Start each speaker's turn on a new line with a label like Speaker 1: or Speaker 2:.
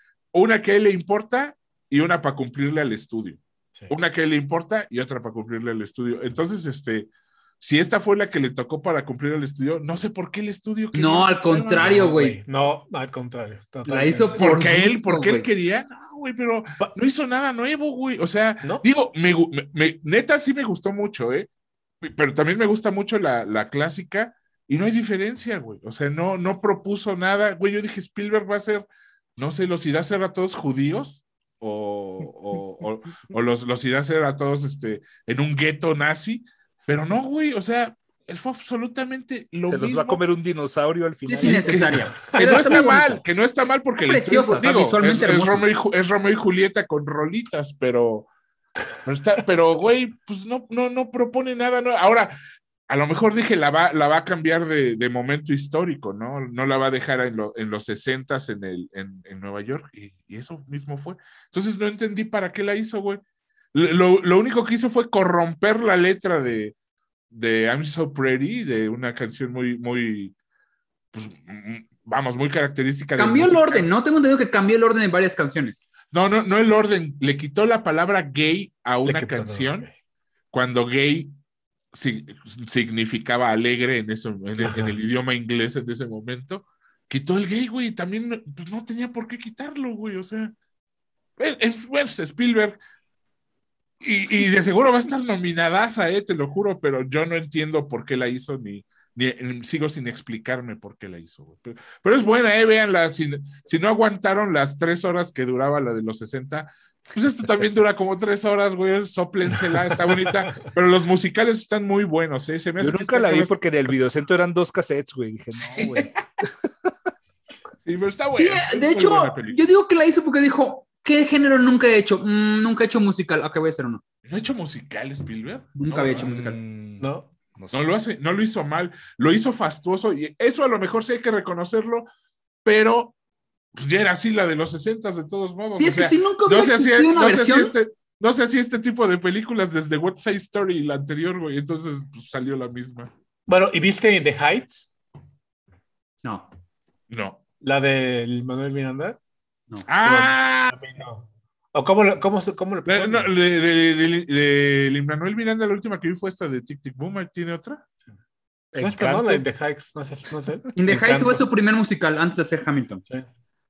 Speaker 1: una que a él le importa y una para cumplirle al estudio.
Speaker 2: Sí.
Speaker 1: Una que a él le importa y otra para cumplirle al estudio. Entonces, este, si esta fue la que le tocó para cumplir al estudio, no sé por qué el estudio. quería
Speaker 3: No, al
Speaker 1: hacerla,
Speaker 3: contrario,
Speaker 1: güey.
Speaker 3: güey.
Speaker 2: No, al contrario.
Speaker 3: La hizo
Speaker 2: totalmente.
Speaker 3: por
Speaker 1: Porque él,
Speaker 3: gusto,
Speaker 1: porque él
Speaker 3: güey.
Speaker 1: quería, no, güey, pero no hizo nada nuevo, güey. O sea,
Speaker 2: ¿No?
Speaker 1: Digo, me, gu- me- me- neta sí me gustó mucho, ¿eh? Pero también me gusta mucho la, la clásica y no hay diferencia, güey. O sea, no, no propuso nada. Güey, yo dije, Spielberg va a ser, no sé, los irá a hacer a todos judíos o, o- o- o los, los irá a hacer a todos este, en un gueto nazi. Pero no, güey, o sea, él fue absolutamente lo
Speaker 4: Se los
Speaker 1: mismo.
Speaker 4: va a comer un dinosaurio al final.
Speaker 3: Es innecesaria.
Speaker 1: Que
Speaker 3: Pero
Speaker 1: no
Speaker 3: muy
Speaker 1: está
Speaker 3: bonita.
Speaker 1: mal, que no está mal porque
Speaker 3: Está
Speaker 1: la historia,
Speaker 3: preciosa,
Speaker 1: pues,
Speaker 3: está visualmente
Speaker 1: es, es
Speaker 3: hermosa.
Speaker 1: Romeo y, Ju- es Romeo y Julieta con rolitas, pero pero, está- pero, güey, pues no, no, no propone nada. nuevo. Ahora, a lo mejor dije, la va, la va a cambiar de, de momento histórico, ¿no? No la va a dejar en, lo- en los 60 en, el- en, en Nueva York y, y eso mismo fue. Entonces no entendí para qué la hizo, güey. Lo, lo único que hizo fue corromper la letra de, de I'm So Pretty, de una canción muy, muy, pues, mm, vamos, muy característica. de
Speaker 3: Cambió el
Speaker 1: música.
Speaker 3: orden, ¿no? Tengo entendido que cambió el orden en varias canciones.
Speaker 1: No, no, no el orden. Le quitó la palabra gay a
Speaker 2: Le
Speaker 1: una
Speaker 2: quitó-
Speaker 1: canción cuando gay si- significaba alegre en, eso, en, el,
Speaker 2: Ajá.
Speaker 1: en el idioma inglés en ese momento, quitó el gay, güey, y también pues, no tenía por qué quitarlo, güey, o sea, es, es- es Spielberg. Y, y de seguro va a estar nominadaza, eh, te lo juro, pero yo no entiendo por qué la hizo ni, ni- ni- sigo sin explicarme por qué la hizo. güey. Pero, pero es buena, eh, véanla, si, si no aguantaron las tres horas que duraba la de los 60, pues esto también dura como tres horas, güey. Sóplensela, está bonita. Pero los musicales están muy buenos, ¿eh? Se me hace
Speaker 4: Yo
Speaker 1: que
Speaker 4: nunca
Speaker 1: este
Speaker 4: la vi
Speaker 1: güey-
Speaker 4: porque en el videocentro eran dos cassettes, güey. Dije, no, güey.
Speaker 1: Sí, pero está
Speaker 3: Sí,
Speaker 1: buena. es
Speaker 3: eh, de
Speaker 1: muy
Speaker 3: hecho,
Speaker 1: buena película.
Speaker 3: yo digo que la hizo porque dijo, ¿qué género nunca he hecho? Mm, nunca he hecho musical. Ok, voy a hacer uno.
Speaker 1: ¿No ha hecho musical Spielberg?
Speaker 3: Nunca
Speaker 1: No,
Speaker 3: había hecho
Speaker 1: ¿verdad?
Speaker 3: musical.
Speaker 4: Mm,
Speaker 2: ¿No?
Speaker 4: no sé.
Speaker 1: No lo, hace, no lo hizo mal, lo hizo fastuoso y eso a lo mejor sí hay que reconocerlo, pero pues, ya era así la de los 60 de todos modos.
Speaker 3: Sí,
Speaker 1: o
Speaker 3: es que
Speaker 1: sea,
Speaker 3: si nunca
Speaker 1: no
Speaker 3: hubiera
Speaker 1: sé si,
Speaker 3: existido una
Speaker 1: no sé si
Speaker 3: versión,
Speaker 1: este, no sé si este tipo de películas desde West Side Story y la anterior, güey, entonces pues, salió la misma.
Speaker 2: Bueno, ¿y viste en The Heights?
Speaker 3: no.
Speaker 1: No.
Speaker 2: La del Manuel Miranda.
Speaker 1: Ah,
Speaker 2: A mí no. ¿O cómo, lo- cómo, se- cómo lo
Speaker 1: No,
Speaker 2: pusieron?
Speaker 1: no, de, de, de- de Lin Manuel Miranda, la última que vi fue esta de Tic Tic Boom. ¿Tiene otra?
Speaker 2: ¿No es que no? La de The Heights, no sé. No sé.
Speaker 3: In the Heights
Speaker 1: Encanto.
Speaker 3: fue su primer musical antes de hacer Hamilton.
Speaker 2: Sí.